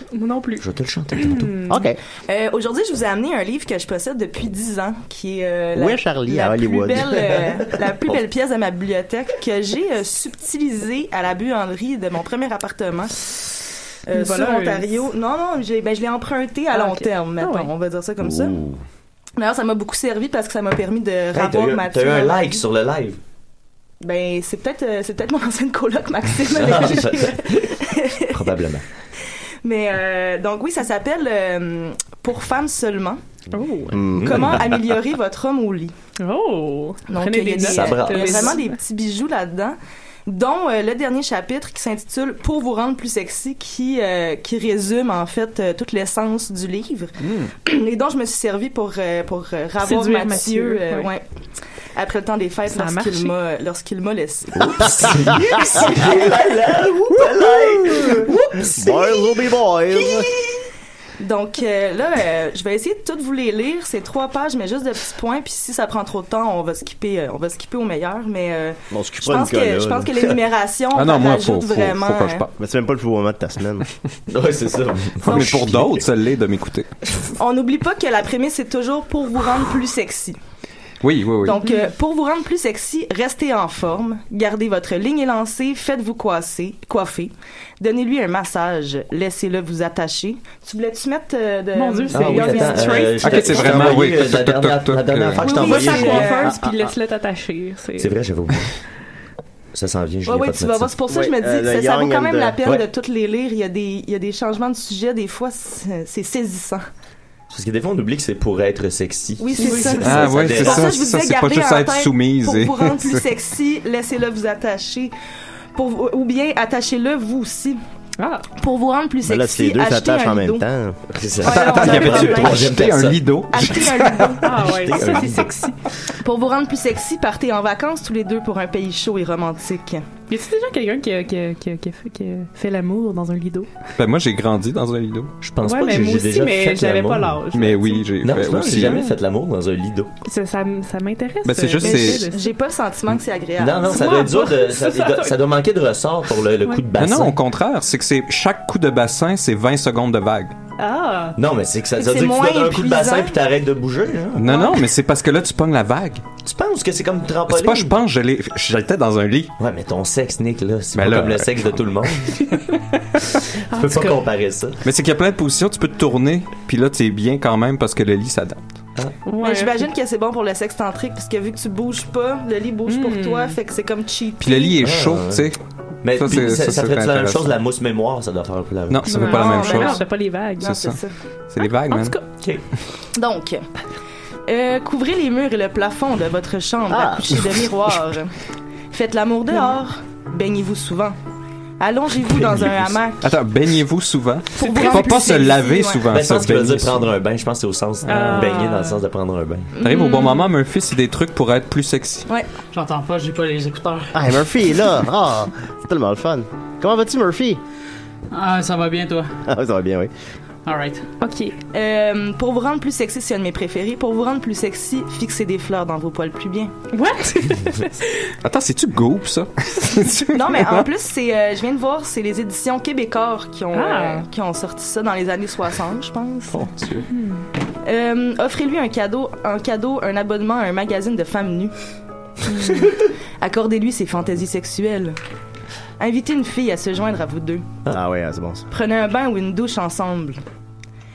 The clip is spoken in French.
Moi non plus. Je vais te le chanter tantôt. OK. Hmm. Euh, Aujourd'hui, je vous ai amené un livre que je possède depuis 10 ans, qui est euh, la, Où est Charlie la à Hollywood? Plus belle, euh, la plus belle pièce de ma bibliothèque que j'ai euh, subtilisée à la buanderie de mon premier appartement. Euh, Une sur voleuse. Ontario. Non, non, j'ai- ben, je l'ai emprunté à Ah, long ok. terme, mettons. Ah ouais. On va dire ça comme ça. D'ailleurs, ça m'a beaucoup servi parce que ça m'a permis de Oh. t'as revoir eu, Mathieu. t'as eu un like sur le live. Ben, c'est peut-être euh, c'est peut-être mon ancienne coloc, Maxime. Ah, avec qui j'ai- Probablement. Mais euh, donc oui, ça s'appelle euh, Pour femmes seulement. Mm. Comment améliorer votre homme au lit. Oh! Donc Prenez il y a, des des- notes. Ça brasse. il y a vraiment des petits bijoux là-dedans dont euh, le dernier chapitre qui s'intitule Pour vous rendre plus sexy qui euh, qui résume en fait euh, toute l'essence du livre Hmm. et dont je me suis servi pour euh, pour euh, ravoir Séduire Mathieu, Mathieu, euh, ouais. ouais. après le temps des fêtes Ça a marché. lorsqu'il m'a lorsqu'il m'a laissé. Ah, Boys will be boys. Donc euh, là, euh, je vais essayer de toutes vous les lire. C'est trois pages, mais juste de petits points. Puis si ça prend trop de temps, on va skipper, euh, on va skipper au meilleur. Mais euh, Bon, je pense que je pense que l'énumération Ah non, on moi, faut- rajoute faut- vraiment. faut que je euh, parle. Mais c'est même pas le plus beau moment de ta semaine. ouais, c'est ça. Mais pour d'autres, ça l'est de m'écouter. euh, on n'oublie pas que la prémisse c'est toujours pour vous rendre plus sexy. Oui, oui, oui. Donc, Mm. euh, pour vous rendre plus sexy, restez en forme, gardez votre ligne élancée, faites-vous coiffer, coiffer, donnez-lui un massage, laissez-le vous attacher. Tu voulais-tu mettre euh, de... Mon Dieu, de- c'est Ah oui, Young and attends, Straight. euh, je Ok, c'est vraiment, oui. envoyé, euh, la toc, toc, dernière- toc, toc, la dernière euh, fois que je Oui, oui, t'envoyais. sa Ah, coiffeuse, euh, ah, puis laisse-le t'attacher. C'est C'est vrai, j'avais oublié. Ça s'en vient, je Ouais, l'ai ouais, pas tu vas voir, c'est pour ça que je me dis euh, que ça, ça vaut quand même la peine de toutes les lire. Il y, a des, il y a des changements de sujet, des fois, c'est c'est saisissant. Parce que des fois, on oublie que c'est pour être sexy. Oui, c'est ça. Ah ouais, c'est pour ça. je vous Ça, disais, c'est pas gardez juste en être tête, soumise Pour hein. et- vous rendre plus sexy, laissez-le vous attacher. Pour, ou bien attachez-le vous aussi. Ah. Pour vous rendre plus Mais Ben sexy, là, si les deux achetez s'attachent un en même lido. temps. Attends, attends, il y avait-tu un troisième Acheter un personne? lido. Achetez un lido. Ah ouais, Achetez ça, un c'est lido. sexy. Pour vous rendre plus sexy, partez en vacances tous les deux pour un pays chaud et romantique. Y a-t-il déjà quelqu'un qui a, qui a- qui a- qui a fait, qui a fait l'amour dans un lido? Ben, moi, j'ai grandi dans un lido. Je pense Ouais, pas que mais j'ai- moi j'ai aussi, déjà mais fait j'avais l'amour. pas l'âge. Mais oui, j'ai Non, fait je pense que j'ai aussi. hein. jamais fait l'amour dans un lido. Ça, ça, m- ça m'intéresse. Ben, c'est juste, Mais c'est- je- J'ai pas le sentiment que c'est agréable. Non, non, ça Moi, doit être dur de. moi, Ça, ça, il doit- ça- ça doit manquer de ressort pour le, le coup de Ah bassin. non, au contraire, c'est que c'est chaque coup de bassin, c'est 20 secondes de vague. Ah! Non, mais c'est que ça, ça C'est veut dire que tu moins donnes un coup de bassin épuisant. puis t'arrêtes de bouger. là. Non, non, mais c'est parce que là, tu pognes la vague. Tu penses que c'est comme trampoline? C'est pas, je pense, je l'ai- j'étais dans un lit. Ouais, mais ton sexe, Nick, là, c'est Ben pas là, comme le euh, sexe de tout le monde. tu peux pas comparer ça. Mais c'est qu'il y a plein de positions, tu peux te tourner, puis là, t'es bien quand même parce que le lit s'adapte. Mais j'imagine que c'est bon pour le sexe tantrique, parce que vu que tu bouges pas, le lit bouge pour toi, fait que c'est comme cheap. Puis le lit est chaud, Ah, ouais. tu sais. Mais puis, c'est- ça, ça, c'est ferait la même intéressant. chose, la mousse mémoire, ça doit faire un peu la même Non, ça fait pas la Non, même mais non, chose. c'est pas les vagues. Non, C'est ça. c'est ça. C'est les vagues, En man. tout cas, Ok. donc, Euh, couvrez les murs et le plafond de votre chambre Ah. à coucher de miroir. Faites l'amour dehors. Baignez-vous souvent. Allongez-vous dans un hamac. Attends, baignez-vous souvent. Pour vous Faut rendre pas plus se sexy, laver ouais. souvent. Ben, je ça, pense qu'il veut baigner dire prendre souvent. un bain. Je pense que c'est au sens Ah. Mm. baigner dans le sens de prendre un bain. T'arrives au bon moment, Murphy, c'est des trucs pour être plus sexy. Ouais. J'entends pas, j'ai pas les écouteurs. Ah, Murphy, là! Ah, c'est tellement le fun. Comment vas-tu, Murphy? Ah, ça va bien, toi? Ah, ça va bien, oui. Alright. OK. Euh, pour vous rendre plus sexy, c'est un de mes préférés. Pour vous rendre plus sexy, fixez des fleurs dans vos poils pubiens. What? Attends, c'est-tu Goop, ça? non, mais en plus, c'est, euh, je viens de voir, c'est les éditions Québécois qui ont, Ah. euh, qui ont sorti ça dans les années 60, je pense. Oh, Dieu. Euh, offrez-lui un cadeau, un cadeau, un abonnement à un magazine de femmes nues. Accordez-lui ses fantaisies sexuelles. Invitez une fille à se joindre à vous deux. Ah, ouais, c'est bon, ça. Prenez un bain ou une douche ensemble.